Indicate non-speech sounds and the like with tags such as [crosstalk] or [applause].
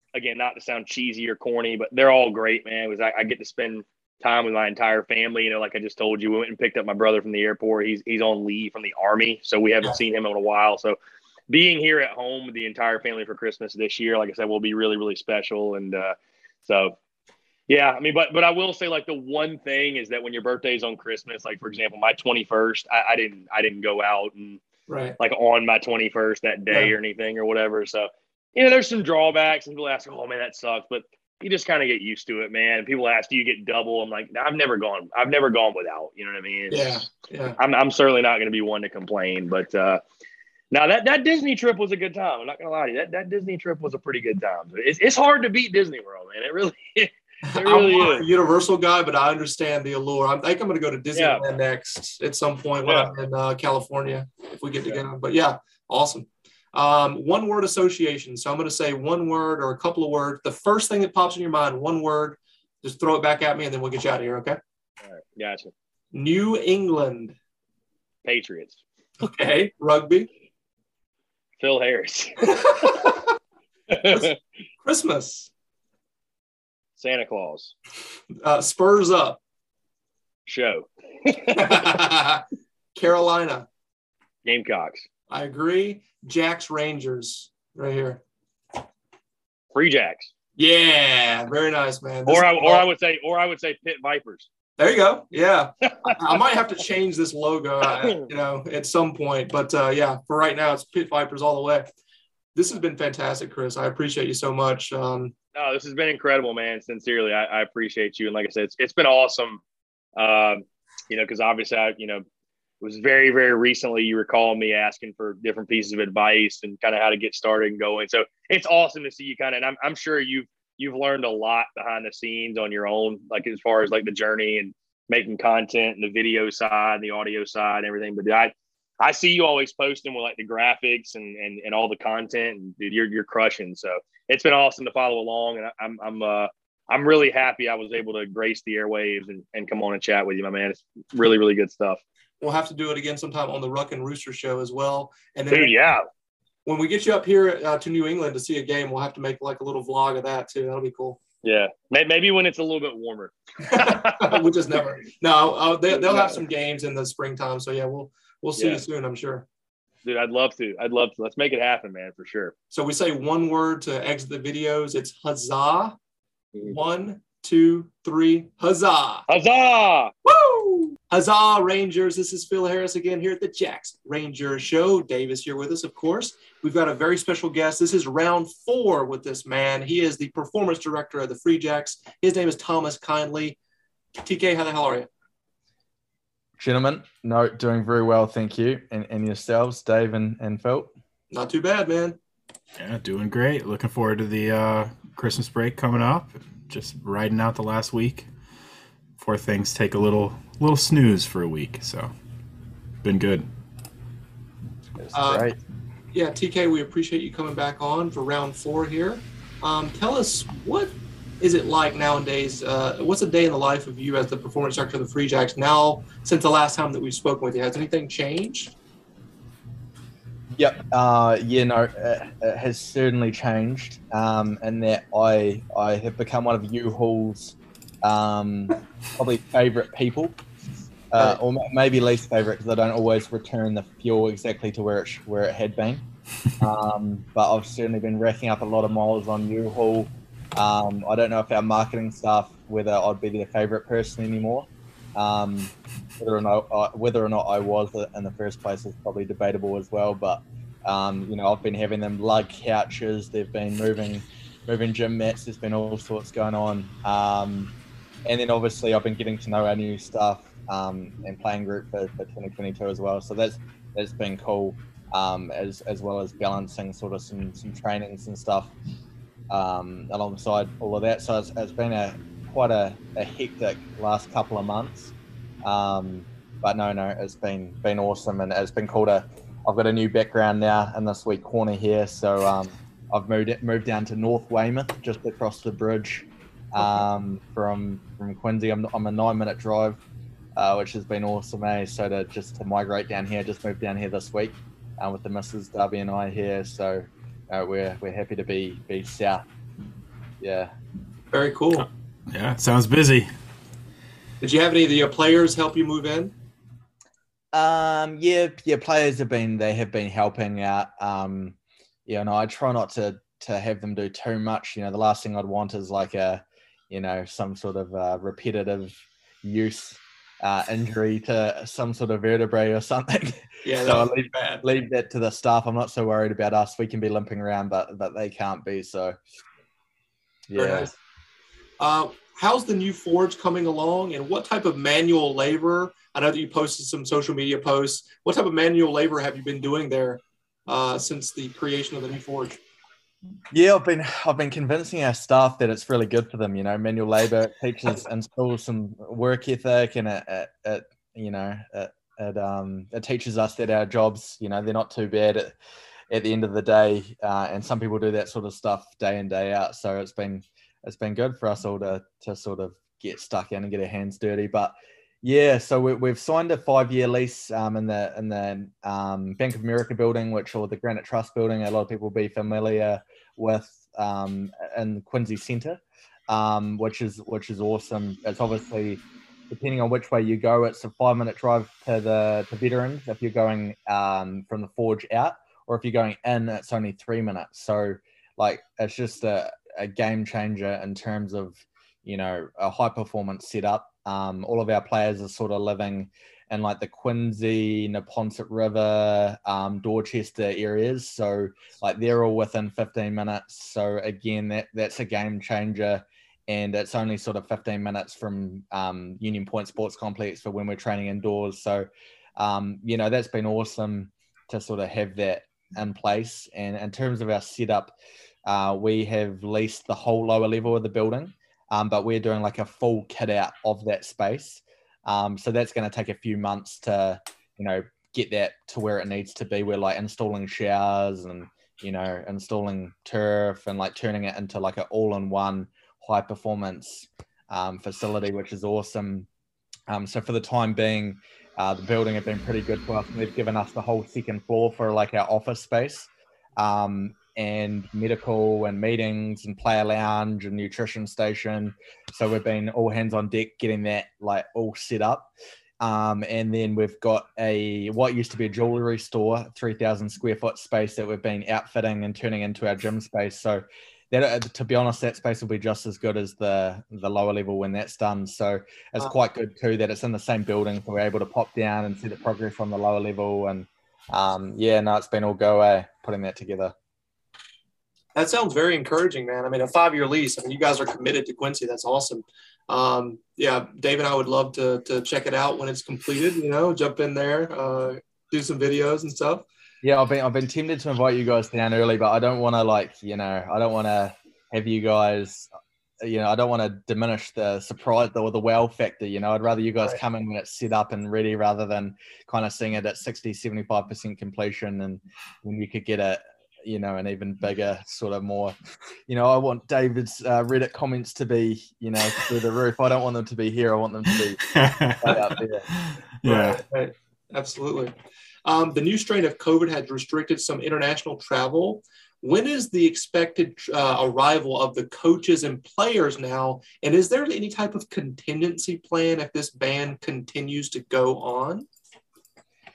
again, not to sound cheesy or corny, but they're all great, man. It was I, I get to spend time with my entire family. You know, like I just told you, we went and picked up my brother from the airport. He's he's on leave from the army, so we haven't seen him in a while. So being here at home with the entire family for Christmas this year, like I said, will be really really special. And uh, so. Yeah, I mean, but but I will say like the one thing is that when your birthday's on Christmas, like for example, my twenty first, I, I didn't I didn't go out and right. like on my 21st that day Yeah. or anything or whatever. So, you know, there's some drawbacks and people ask, oh man, that sucks. But you just kind of get used to it, man. People ask, do you get double? I'm like, I've never gone, I've never gone without, you know what I mean? It's- Yeah. Yeah. I'm, I'm certainly not going to be one to complain, but, uh, now that, that Disney trip was a good time. I'm not gonna lie to you. That, that Disney trip was a pretty good time. It's, it's hard to beat Disney World, man. It really, [laughs] it really I'm not a is. Universal guy, but I understand the allure. I think I'm going to go to Disneyland next at some point when Yeah. I'm in uh, California if we get Yeah. together. But yeah, awesome. Um, one word association. So I'm going to say one word or a couple of words. The first thing that pops in your mind, one word. Just throw it back at me, and then we'll get you out of here. Okay. All right, gotcha. New England. Patriots. Okay. Rugby. Phil Harris. [laughs] Christmas. Santa Claus. Uh, Spurs up. Show. [laughs] Carolina. Gamecocks. I agree. Jacks Rangers. Right here. Free Jacks. Yeah, very nice, man. This Or I, or I would say, or I would say Pit Vipers. There you go. Yeah, [laughs] I, might have to change this logo, uh, you know, at some point. But uh, yeah, for right now, it's Pit Vipers all the way. This has been fantastic, Chris. I appreciate you so much. Um, No, this has been incredible, man. Sincerely, I, I appreciate you. And like I said, it's, it's been awesome. Um, you know, because obviously, I, you know, it was very, very recently you were calling me asking for different pieces of advice and kind of how to get started and going. So it's awesome to see you kind of, and I'm, I'm sure you've, you've learned a lot behind the scenes on your own, like as far as like the journey and making content and the video side, and the audio side, and everything. But I, I see you always posting with like the graphics and, and, and all the content and dude, you're, you're crushing. So it's been awesome to follow along. And I, I'm, I'm, uh, I'm really happy I was able to grace the airwaves and, and come on and chat with you, my man. It's really, really good stuff. we'll have to do it again sometime on the Ruck and Rooster show as well. And then Dude, yeah. When we get you up here uh, to New England to see a game, we'll have to make like a little vlog of that too. That'll be cool. Yeah. Maybe when it's a little bit warmer. [laughs] [laughs] Which is never. No, uh, they, they'll have some games in the springtime. So yeah, we'll we'll see Yeah. you soon. I'm sure. Dude, I'd love to. I'd love to. Let's make it happen, man, for sure. So we say one word to exit the videos. It's huzzah. Mhm. One, two, three, huzzah. Huzzah! Woo! Huzzah, Rangers. This is Phil Harris again here at the Jacks Ranger Show. Davis here with us, of course. We've got a very special guest. This is round four with this man. He is the performance director of the Free Jacks. His name is Thomas Kindley. TK, how the hell are you? Gentlemen, no, doing very well, thank you. And, and yourselves, Dave and, and Phil? Not too bad, man. Yeah, doing great. Looking forward to the uh, Christmas break coming up. Just riding out the last week before things take a little little snooze for a week. So, been good. Uh, great. Yeah, TK, we appreciate you coming back on for round four here. Um, tell us what is it like nowadays? Uh, what's a day in the life of you as the performance director of the Free Jacks now since the last time that we've spoken with you? Has anything changed? Yep. Uh, yeah, no, it, it, has certainly changed. Um, and that I I have become one of U-Haul's um, probably favorite people, uh, or maybe least favorite because I don't always return the fuel exactly to where it where it had been. [laughs] Um, but I've certainly been racking up a lot of miles on U-Haul. Um, I don't know if our marketing staff whether I'd be their favorite person anymore. Um, whether or not uh, whether or not I was in the first place is probably debatable as well. But um, you know, I've been having them lug couches. They've been moving moving gym mats. There's been all sorts going on. Um, and then obviously I've been getting to know our new staff um, and playing group for, for 2022 as well. So that's that's been cool. Um, as as well as balancing sort of some some trainings and stuff um, alongside all of that. So it's, it's been a quite a, a, hectic last couple of months. Um, but no, no, it's been been awesome, and it's been cool to. I've got a new background now in this week corner here, so um, I've moved moved down to North Weymouth, just across the bridge um, from from Quincy. I'm, I'm a nine minute drive, uh, which has been awesome. Eh? So to just to migrate down here, just moved down here this week uh, with the Mrs. Darby and I here. So uh, we're we're happy to be be south. Yeah. Very cool. Yeah, sounds busy. Did you have any of your players help you move in? Um, yeah, yeah. Players have been they have been helping out. Um, you know, I try not to to have them do too much. You know, the last thing I'd want is like a, you know, some sort of uh, repetitive use uh, injury to some sort of vertebrae or something. [laughs] Yeah, so I leave, bad. leave that to the staff. I'm not so worried about us. We can be limping around, but but they can't be. So yeah. Nice. Uh, how's the new forge coming along, and what type of manual labor? I know that you posted some social media posts. What type of manual labor have you been doing there uh, since the creation of the new forge? Yeah, I've been I've been convincing our staff that it's really good for them. You know, manual labor teaches [laughs] instills some work ethic, and it, it, it you know it, it um it teaches us that our jobs, you know, they're not too bad at, at the end of the day. Uh, and some people do that sort of stuff day in day out. So it's been it's been good for us all to to sort of get stuck in and get our hands dirty. But yeah, so we, have signed a five-year lease um, in the in the um, Bank of America building, which or the Granite Trust building. A lot of people will be familiar with um, in Quincy Centre, um, which is which is awesome. It's obviously depending on which way you go, it's a five-minute drive to the to veterans if you're going um, from the forge out, or if you're going in, it's only three minutes. So like it's just a, a game changer in terms of you know a high performance setup. Um, all of our players are sort of living in like the Quincy, Neponset River, um, Dorchester areas. So like they're all within 15 minutes. So again, that that's a game changer. And it's only sort of 15 minutes from um, Union Point Sports Complex for when we're training indoors. So, um, you know, that's been awesome to sort of have that in place. And in terms of our setup, uh, we have leased the whole lower level of the building, um, but we're doing like a full kit out of that space. Um, so that's going to take a few months to, you know, get that to where it needs to be. We're like installing showers and, you know, installing turf and like turning it into like an all-in-one high performance um, facility, which is awesome. Um, so for the time being, uh, the building have been pretty good for us. They've given us the whole second floor for like our office space. Um, and medical and meetings and player lounge and nutrition station. So we've been all hands on deck getting that like all set up. Um, and then we've got a what used to be a jewelry store, 3,000 square foot space that we've been outfitting and turning into our gym space. So that uh, to be honest, that space will be just as good as the the lower level when that's done. So it's Wow. quite good too that it's in the same building, so we're able to pop down and see the progress from the lower level. And um, yeah, no, it's been all go away putting that together. That sounds very encouraging, man. I mean, a five-year lease. I mean, you guys are committed to Quincy. That's awesome. Um, yeah, Dave and I would love to to check it out when it's completed. You know, jump in there, uh, do some videos and stuff. Yeah, I've been I've been tempted to invite you guys down early, but I don't want to like you know I don't want to have you guys. You know, I don't want to diminish the surprise or the wow factor. You know, I'd rather you guys Right. come in when it's set up and ready rather than kind of seeing it at 60, 75% completion and when you could get a, you know, an even bigger sort of more, you know, I want David's uh, Reddit comments to be, you know, through the roof. I don't want them to be here. I want them to be [laughs] right out there. yeah. Right, right. Absolutely. Um, the new strain of COVID has restricted some international travel. When is the expected uh, arrival of the coaches and players now? And is there any type of contingency plan if this ban continues to go on?